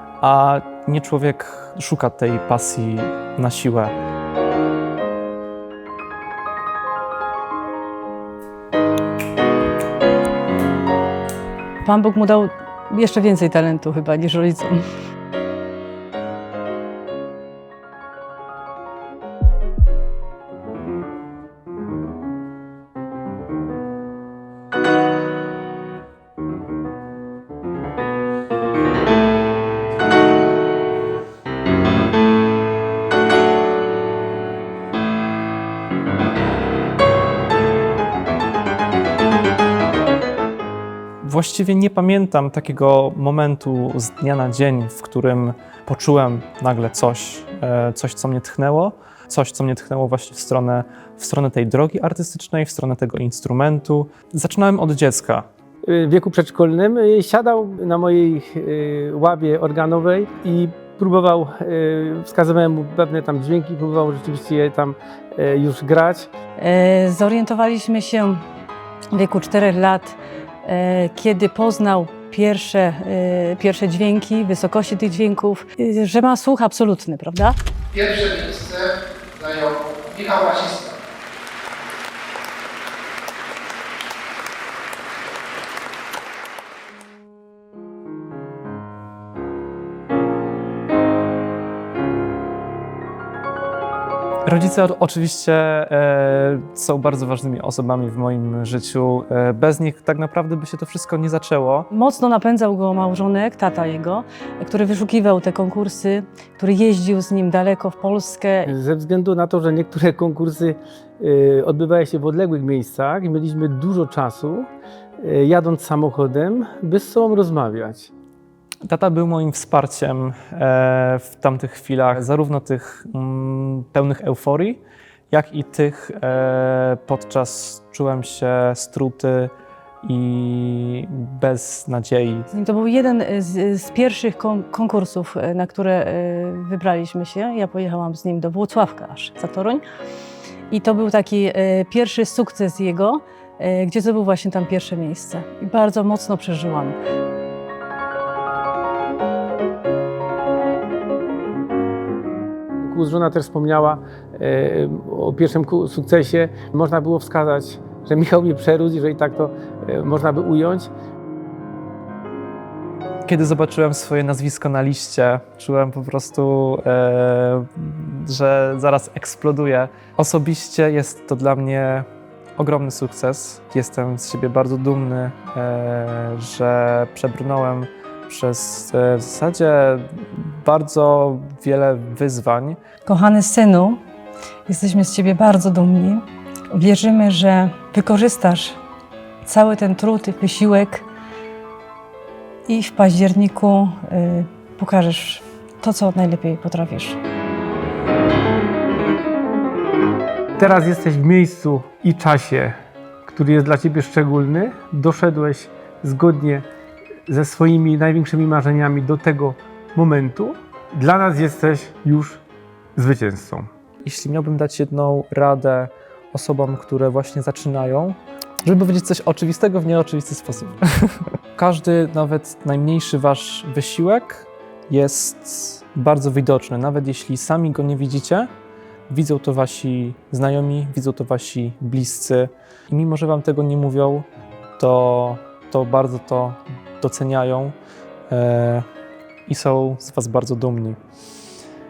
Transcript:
a nie człowiek szuka tej pasji na siłę. Pan Bóg mu dał jeszcze więcej talentu chyba niż rodzicom. Właściwie nie pamiętam takiego momentu z dnia na dzień, w którym poczułem nagle coś, e, coś co mnie tchnęło, coś, co mnie tchnęło właśnie w stronę, w stronę tej drogi artystycznej, w stronę tego instrumentu. Zaczynałem od dziecka. w wieku przedszkolnym y, siadał na mojej y, ławie organowej i próbował, y, wskazywałem mu pewne tam dźwięki, próbował rzeczywiście je tam y, już grać. E, Zorientowaliśmy się w wieku 4 lat, kiedy poznał pierwsze, e, pierwsze dźwięki, wysokości tych dźwięków, e, że ma słuch absolutny, prawda? Pierwsze miejsce zajął Michał Rasista. Rodzice oczywiście e, są bardzo ważnymi osobami w moim życiu. E, bez nich tak naprawdę by się to wszystko nie zaczęło. Mocno napędzał go małżonek, tata jego, który wyszukiwał te konkursy, który jeździł z nim daleko w Polskę. Ze względu na to, że niektóre konkursy y, odbywały się w odległych miejscach, mieliśmy dużo czasu, y, jadąc samochodem, by z sobą rozmawiać. Tata był moim wsparciem e, w tamtych chwilach, zarówno tych mm, pełnych euforii, jak i tych e, podczas czułem się struty i bez nadziei. To był jeden z, z pierwszych kon- konkursów, e, na które wybraliśmy się. Ja pojechałam z nim do Włocławka aż za Toruń. I to był taki pierwszy sukces jego, gdzie zdobył właśnie tam pierwsze miejsce. I bardzo mocno przeżyłam. Żona też wspomniała e, o pierwszym sukcesie. Można było wskazać, że Michał mnie przerósł, jeżeli tak to e, można by ująć. Kiedy zobaczyłem swoje nazwisko na liście, czułem po prostu, e, że zaraz eksploduję. Osobiście jest to dla mnie ogromny sukces. Jestem z siebie bardzo dumny, że przebrnąłem przez w zasadzie bardzo wiele wyzwań. Kochany synu, jesteśmy z Ciebie bardzo dumni. Wierzymy, że wykorzystasz cały ten trud i wysiłek i w październiku y, pokażesz to, co najlepiej potrafisz. Teraz jesteś w miejscu i czasie, który jest dla Ciebie szczególny. Doszedłeś zgodnie ze swoimi największymi marzeniami do tego momentu. Dla nas jesteś już zwycięzcą. Jeśli miałbym dać jedną radę osobom, które właśnie zaczynają, żeby powiedzieć coś oczywistego w nieoczywisty sposób. Każdy, nawet najmniejszy wasz wysiłek jest bardzo widoczny. Nawet jeśli sami go nie widzicie, widzą to wasi znajomi, widzą to wasi bliscy. I mimo, że wam tego nie mówią, to, to bardzo to doceniają e, i są z was bardzo dumni.